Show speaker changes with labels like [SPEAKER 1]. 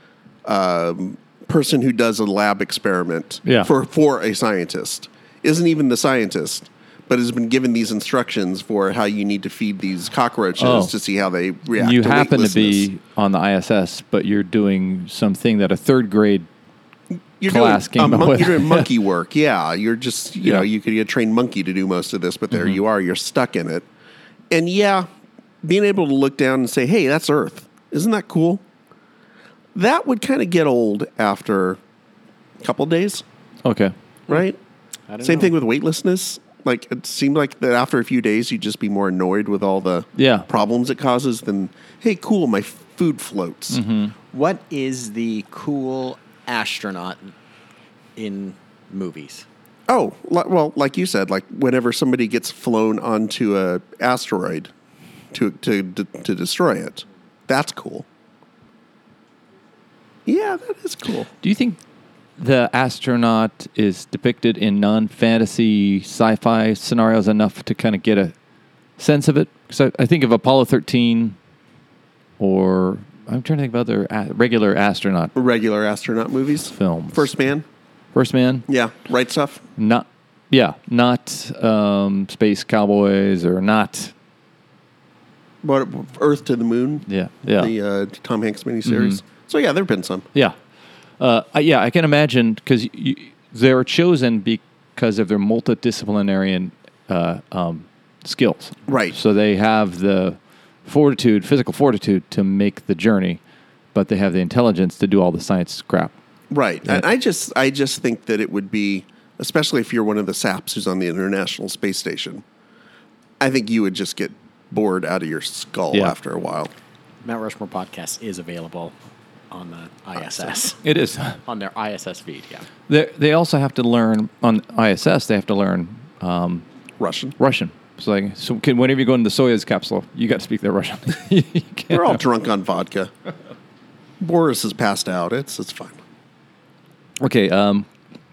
[SPEAKER 1] um, person who does a lab experiment
[SPEAKER 2] Yeah.
[SPEAKER 1] for, for a scientist. Isn't even the scientist, but has been given these instructions for how you need to feed these cockroaches
[SPEAKER 2] Oh.
[SPEAKER 1] to see how they react.
[SPEAKER 2] you
[SPEAKER 1] to
[SPEAKER 2] happen to
[SPEAKER 1] weightlessness.
[SPEAKER 2] be on the ISS, but you're doing something that a third grade.
[SPEAKER 1] you're
[SPEAKER 2] class
[SPEAKER 1] doing,
[SPEAKER 2] came
[SPEAKER 1] a
[SPEAKER 2] up
[SPEAKER 1] mon-
[SPEAKER 2] with.
[SPEAKER 1] you're doing monkey work. Yeah, you're just you
[SPEAKER 2] Yeah. Mm-hmm.
[SPEAKER 1] know you could get a trained monkey to do most of this, but there you are. You're stuck in it, and yeah, being able to look down and say, "Hey, that's Earth. Isn't that cool?" That would kind of get old after a couple days,
[SPEAKER 2] Okay.
[SPEAKER 1] right?
[SPEAKER 3] I don't
[SPEAKER 1] Same
[SPEAKER 3] know.
[SPEAKER 1] thing with weightlessness. Like it seemed like that after a few days, you'd just be more annoyed with all the
[SPEAKER 2] Yeah.
[SPEAKER 1] problems it causes than, "Hey, cool, my food floats."
[SPEAKER 2] Mm-hmm.
[SPEAKER 3] What is the cool astronaut in movies?
[SPEAKER 1] Oh, li- well, like you said, like whenever somebody gets flown onto a asteroid to to to destroy it, that's cool. Yeah, that is cool.
[SPEAKER 2] Do you think the astronaut is depicted in non fantasy sci fi scenarios enough to kind of get a sense of it? Because I, I think of Apollo 13 or I'm trying to think of other a- regular astronaut
[SPEAKER 1] Regular astronaut movies,
[SPEAKER 2] films.
[SPEAKER 1] First Man,
[SPEAKER 2] First Man?
[SPEAKER 1] yeah, right stuff.
[SPEAKER 2] Not, yeah, not um, Space Cowboys or not.
[SPEAKER 1] What Earth to the Moon,
[SPEAKER 2] Yeah, yeah. Mm-hmm.
[SPEAKER 1] the uh, Tom Hanks miniseries. So yeah, there've been some.
[SPEAKER 2] Yeah, uh, I- yeah, I can imagine because they're chosen because of their multidisciplinary uh, um, skills.
[SPEAKER 1] Right.
[SPEAKER 2] So they have the fortitude, physical fortitude, to make the journey, but they have the intelligence to do all the science crap.
[SPEAKER 1] Right. And I just I just think that it would be especially if you're one of the saps who's on the International Space Station. I think you would just get bored out of your skull
[SPEAKER 2] Yeah.
[SPEAKER 1] after a while.
[SPEAKER 3] Mount Rushmore podcast is available on the ISS
[SPEAKER 2] It is.
[SPEAKER 3] on their ISS feed. Yeah.
[SPEAKER 2] they they also have to learn on ISS. They have to learn um,
[SPEAKER 1] Russian.
[SPEAKER 2] Russian. So like, so can, whenever you go into the Soyuz capsule, you got to speak their Russian. You can't-
[SPEAKER 1] We're all drunk on vodka. Boris has passed out. It's it's fine.
[SPEAKER 2] okay. Um,